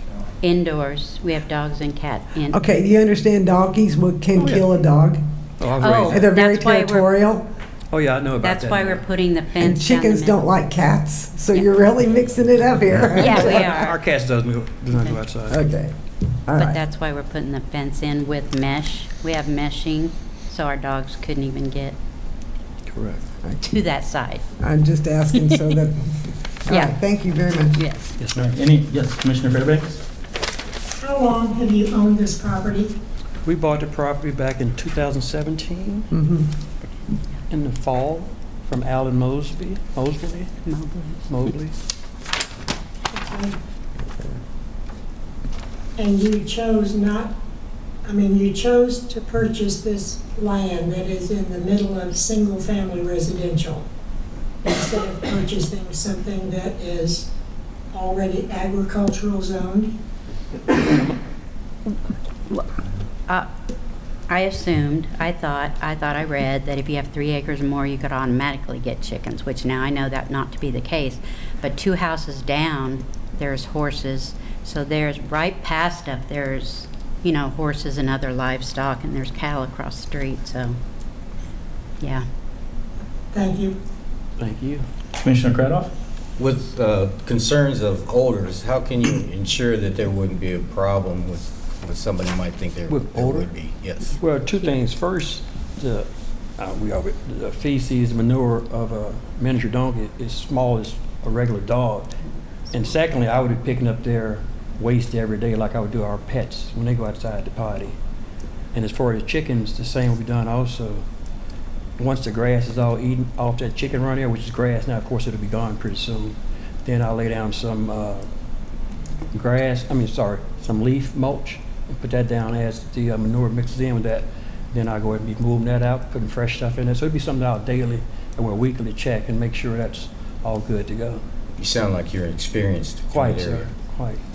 Indoors, we have dogs and cat. in- Okay, do you understand donkeys would- can kill a dog? Oh, I've Oh. raised And They're very That's why we're- territorial. Oh, yeah, I know about that. That's why we're putting the And fence down the chickens don't middle. like cats, so you're really mixing it up here. Yeah, we Our are. cats doesn't go, do not go outside. Okay, all But right. that's why we're putting the fence in with mesh. We have meshing, so our dogs couldn't even get Correct. to that side. I'm just asking so that, all Yeah. right, thank you very much. Yes. Yes, All ma'am. right, Any, yes, Commissioner Fairbanks? How long have you owned this property? We bought the property back in 2017 Mhm. in the fall from Alan Mosby, Mosby, Mobile. Mobley. And you chose not, I mean, you chose to purchase this land that is in the middle of single-family residential instead of purchasing something that is already agricultural zoned? Uh, I assumed, I thought, I thought I read that if you have three acres or more, you could automatically get chickens, which now I know that not to be the case. But two houses down, there's horses, so there's, right past up, there's, you know, horses and other livestock, and there's cattle across the street, so, yeah. Thank you. Thank you. Commissioner Cradoff? With uh, concerns of odors, how can you ensure that there wouldn't be a problem with, with somebody might think there With there odor? would be? Yes. Well, two things. First, the, uh, we are, the feces, manure of a miniature donkey is small as a regular dog. And secondly, I would be picking up their waste every day like I would do our pets when they go outside to potty. And as far as chickens, the same will be done also. Once the grass is all eaten off that chicken run there, which is grass now, of course, it'll be gone pretty soon. Then I'll lay down some, uh, grass, I mean, sorry, some leaf mulch, and put that down as the uh, manure mixes in with that. Then I go ahead and be moving that out, putting fresh stuff in there. So it'd be something I'll daily or weekly check and make sure that's all good to go. You sound like you're experienced. in Quite, that area. sir, quite.